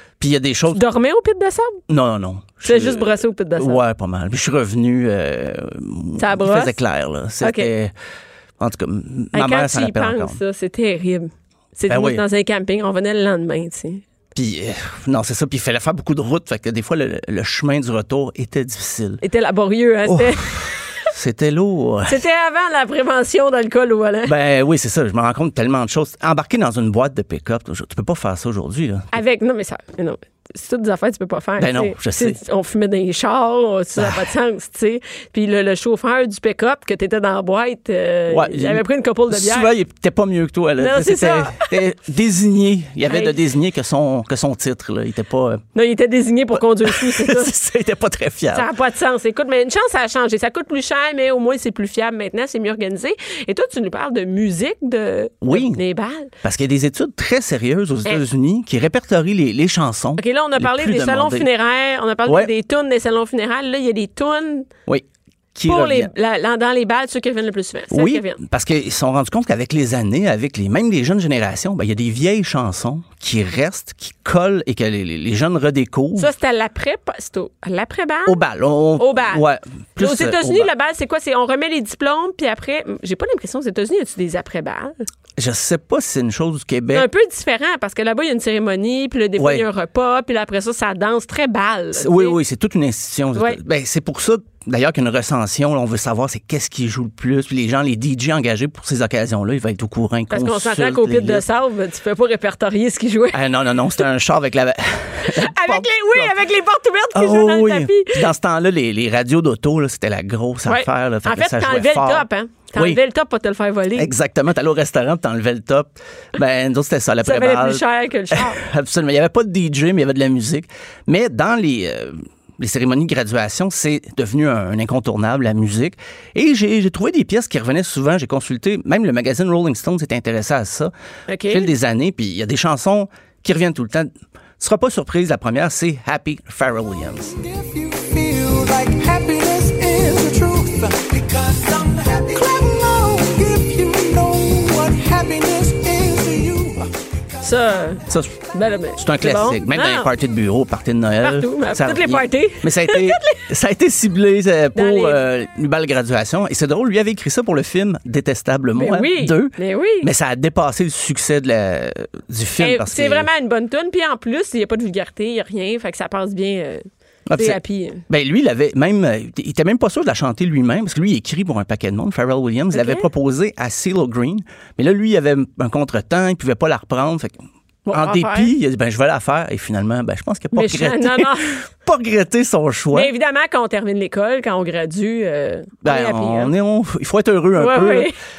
Puis il y a des choses. Tu dormais au pit de sable? Non, non, non. Tu t'es Je- juste brossé au pit de sable. Ouais, pas mal. Puis je suis revenu. Euh, Ça il brosse? faisait clair, là. C'était. En tout cas, m- Hey, ma quand mère, tu ça y rappelle penses, encore. ça, c'est terrible. C'est Ben moi, oui. dans un camping, on venait le lendemain, tu sais. Puis, euh, non, c'est ça. Puis il fallait faire beaucoup de routes. Fait que des fois, le, le chemin du retour était difficile. C'était laborieux, hein? Oh, C'était- C'était lourd. C'était avant la prévention d'alcool au volant. Ben oui, c'est ça. Je me rends compte tellement de choses. Embarquer dans une boîte de pick-up, tu peux pas faire ça aujourd'hui. là. Avec. Non, mais ça. mais non. C'est toutes des affaires que tu peux pas faire. Ben non, tu je sais. Ah. Tu On fumait dans les chars, on- ça n'a pas de sens, tu sais. Puis le, le chauffeur du pick-up que t'étais dans la boîte, euh, Ouais, il avait pris une couple de bière. Souvent, il était pas mieux que toi. Là. Non, c'est C'était- ça. était désigné. Il y avait Hey. de désigné que son, que son titre. Là. Il était pas, euh, Non, il était désigné pour conduire fou, c'est ça. il était pas très fiable. Ça n'a pas de sens. Écoute, mais une chance, ça a changé. Ça coûte plus cher, mais au moins, c'est plus fiable maintenant, c'est mieux organisé. Et toi, tu nous parles de musique, de. Oui. de- Des balles. Parce qu'il y a des études très sérieuses aux États-Unis qui répertorient les, les chansons. Eh. OK, là, on a les parlé plus des salons demandées. funéraires, on a parlé Ouais. des tunes des salons funéraires. Là, il y a des tunes Oui. Qui pour les, reviennent. la- la- dans les balles, ceux qui reviennent le plus souvent. celles qui Oui, reviennent. parce qu'ils se sont rendus compte qu'avec les années, avec les même les jeunes générations, ben, il y a des vieilles chansons qui restent, qui collent et que les, les- les jeunes redécouvrent. Ça, c'était à l'après, c'était au- à l'après-balle. au bal. on- Au bal. Ouais, plus, aux euh, au États-Unis, bal. la balle, c'est quoi? C'est on remet les diplômes, puis après, j'ai pas l'impression aux États-Unis, y a-tu des après-balles? Je sais pas si c'est une chose du C'est un Québec. peu différent, parce que là-bas, il y a une cérémonie, puis là, des fois, il y a un repas, puis là, après ça, ça danse très balle. tu sais. Oui, oui, c'est toute une institution. aux Ouais. États- Ben, c'est pour ça, d'ailleurs, qu'une recension, là, on veut savoir c'est qu'est-ce qui joue le plus. Puis les gens, les DJ engagés pour ces occasions-là, ils vont être au courant. ils Parce qu'on s'entend consultent qu'au les pit de listes. sable, tu peux pas répertorier ce qu'ils jouaient. Ah, non, non, non, c'était un char avec la. avec Avec les, oui, avec les portes ouvertes qui Ah, jouent dans oui. le tapis. Puis dans ce temps-là, les, les radios d'auto, là, c'était la grosse Ouais. affaire. Là, en que fait, ça jouait t'enlevais le fort. top, hein? T'enlevais Oui, le top pour te le faire voler. exactement. T'allais au restaurant, puis t'enlevais le top. Ben, nous autres, c'était Ça ça, valait l'après-balle. plus cher que le char. Absolument. Il n'y avait pas de DJ, mais il y avait de la musique. Mais dans les, euh, les cérémonies de graduation, c'est devenu un, un incontournable, la musique. Et j'ai j'ai trouvé des pièces qui revenaient souvent. J'ai consulté, même le magazine Rolling Stone s'est intéressé à ça OK. au fil des années. Puis il y a des chansons qui reviennent tout le temps. Tu seras pas surprise, la première, c'est Happy Pharrell Williams. If you feel like happiness is the truth, because I'm happy. Clap along if you know what happiness is to you. Ça, Ça, ben là, ben, c'est un bon. classique. Même dans Non. les parties de bureau, parties de Noël. Partout, mais ça toutes les revient. parties. Mais ça a été, ça a été ciblé euh, pour Dans les- euh, une belle graduation. Et c'est drôle, lui avait écrit ça pour le film Détestable Mais Moi Ben oui, 2. mais oui. Mais ça a dépassé le succès de la- du film. Eh, parce C'est que- vraiment une bonne tune. Puis en plus, il n'y a pas de vulgarité, il n'y a rien. Fait que ça passe bien. euh, Ah, puis c'est c'est- happy. hein. Ben lui, il avait même, euh, il était même pas sûr de la chanter lui-même parce que lui, il écrit pour un paquet de monde. Pharrell Williams il l'avait proposé à CeeLo Green, mais là, lui, il avait un contretemps, il pouvait pas la reprendre. Fait que, on en va dépit, faire. il a dit ben je vais la faire et finalement, ben je pense qu'il a pas Méchant. regretté, Non, non. pas regretté son choix. Mais évidemment, quand on termine l'école, quand on gradue, euh, on est Ben, happy. on hein. est, on- il faut être heureux un Ouais, peu. ouais. là.